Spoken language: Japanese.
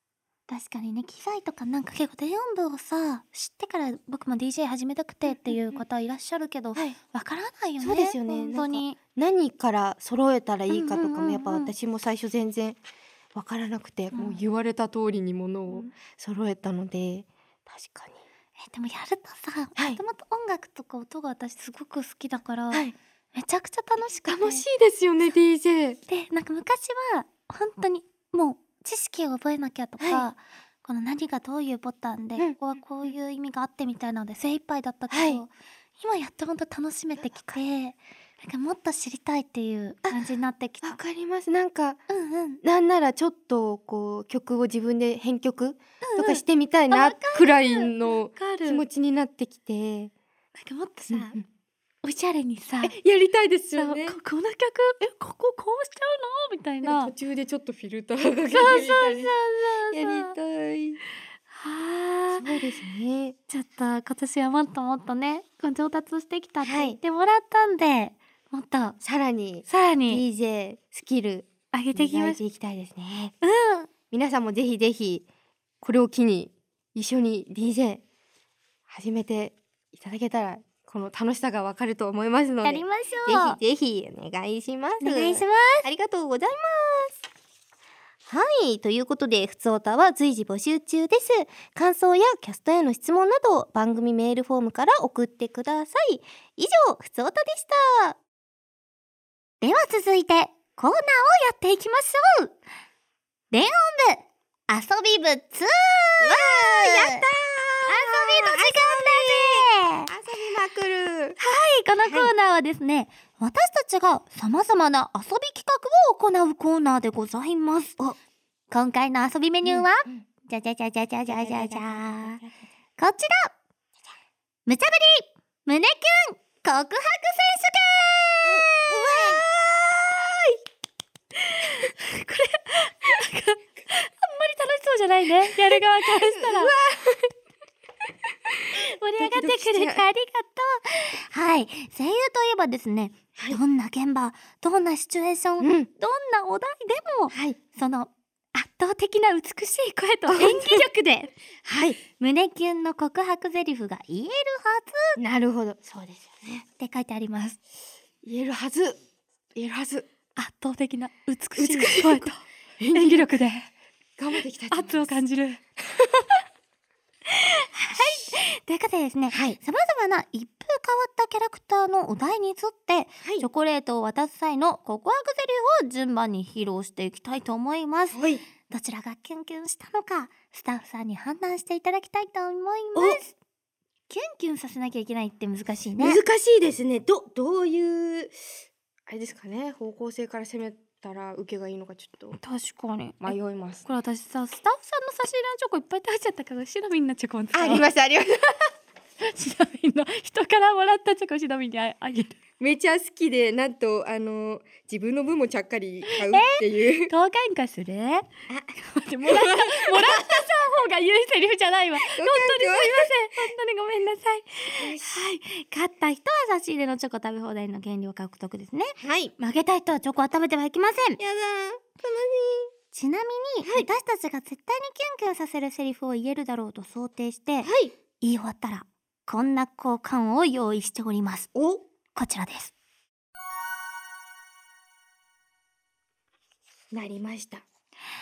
確かにね機材とかなんか結構低音部をさ知ってから僕も DJ 始めたくてっていう方いらっしゃるけどわはいからないよねそうですよね本当に何から揃えたらいいかとかうんうんうんうもんやっぱ私も最初全然わからなくて、うんもう言われた通りにものうをん揃えたので確かにえでもやるとさはいもともと音楽とか音が私すごく好きだから、はいめちゃくちゃ楽しくて楽しいですよね DJ でなんか昔は本当にもう知識を覚えなきゃとか、はこの何がどういうボタンで、うんここはこういう意味があってみたいなので精一杯だったけど、はい今やっと本当楽しめてきてなんかもっと知りたいっていう感じになってきわた。かりますなんかうんうん、なんならちょっとこう曲を自分で編曲とうかんしてみたいなくらいのわか気持ちになってきて、なんかもっとうさ、んうんおしゃれにさやりたいですそうよねここの曲えこここうしちゃうのみたいな途中 でちょっとフィルターがけてみたりやりはたいあそうですねちょっと今年はもっともっとねこう上達してきたってはい言ってもらったんで、もっとさらにさらに DJ スキル上げていき磨まいしていきたいですねうん皆さんもぜひぜひこれを機に一緒に DJ 始めていただけたらこの楽しさがわかると思いますのやでりぜましょうひぜひお願いしますお願いしますありがとうございます。はい。ということで、ふつおたは随時募集中です。感想やキャストへの質問など、番組メールフォームから送ってください。以上、ふつおたでした。では続いてコーナーをやっていきましょう電音部遊び部2わーやったー遊びの時間だね遊びまくる。このコーナーはですね、私たちが様々な遊び企画を行うコーナーでございます。今回の遊びメニューは、じゃじゃじゃじゃじゃじゃじゃじゃーこちら無茶ぶり胸キュン告白選手権これ、なんか、あんまり楽しそうじゃないね。やる側からしたら。盛り上がってくれてありがとう。はい。声優といえばですね、どんな現場、どんなシチュエーション、どんん。なお題でも、はい。その圧倒的な美しい声と演技力で、はい。 胸キュンの告白ゼリフが言えるはずなるほど。そうですよね。って書いてあります。言えるはず。言えるはず。圧倒的な美しい声と演技力 で頑張っていきたいじる。はい。ということでですね、はい。様々な一風変わったキャラクターのお題に沿って、チョコレートを渡す際の告白ゼリフを順番に披露していきたいと思います。はい。どちらがキュンキュンしたのか、スタッフさんに判断していただきたいと思います。キュンキュンさせなきゃいけないって難しいね。難しいですね。ど、どういう、あれですかね、方向性から攻めたら受けがいいのかちょっ確かに。と迷います。これ私さ、スタッフさんの差し入れのチョコいっぱい食べちゃったから、シナミンのチョコを使おうます あります。シナミンの、人からもらったチョコシナミンにああ げる。 めちゃ好きで、なんと、あの、自分の分もちゃっかり買うって いう。どう喧嘩 するあ、待って、もらった、もらったさ方が言うセリフじゃないわ。本当当にすいません。本当にごめんなさい。はい。勝った人は差し入れのチョコ食べ放題の権利を獲得ですね。はい。負けた人はチョコは食べてはいけませんやだー、ちなみに、私たちが絶対にキュンキュンさせるセリフを言えるだろうと想定して楽しい。はい。言い終わったらこんな交換を用意しておりますお、こちらですなりました。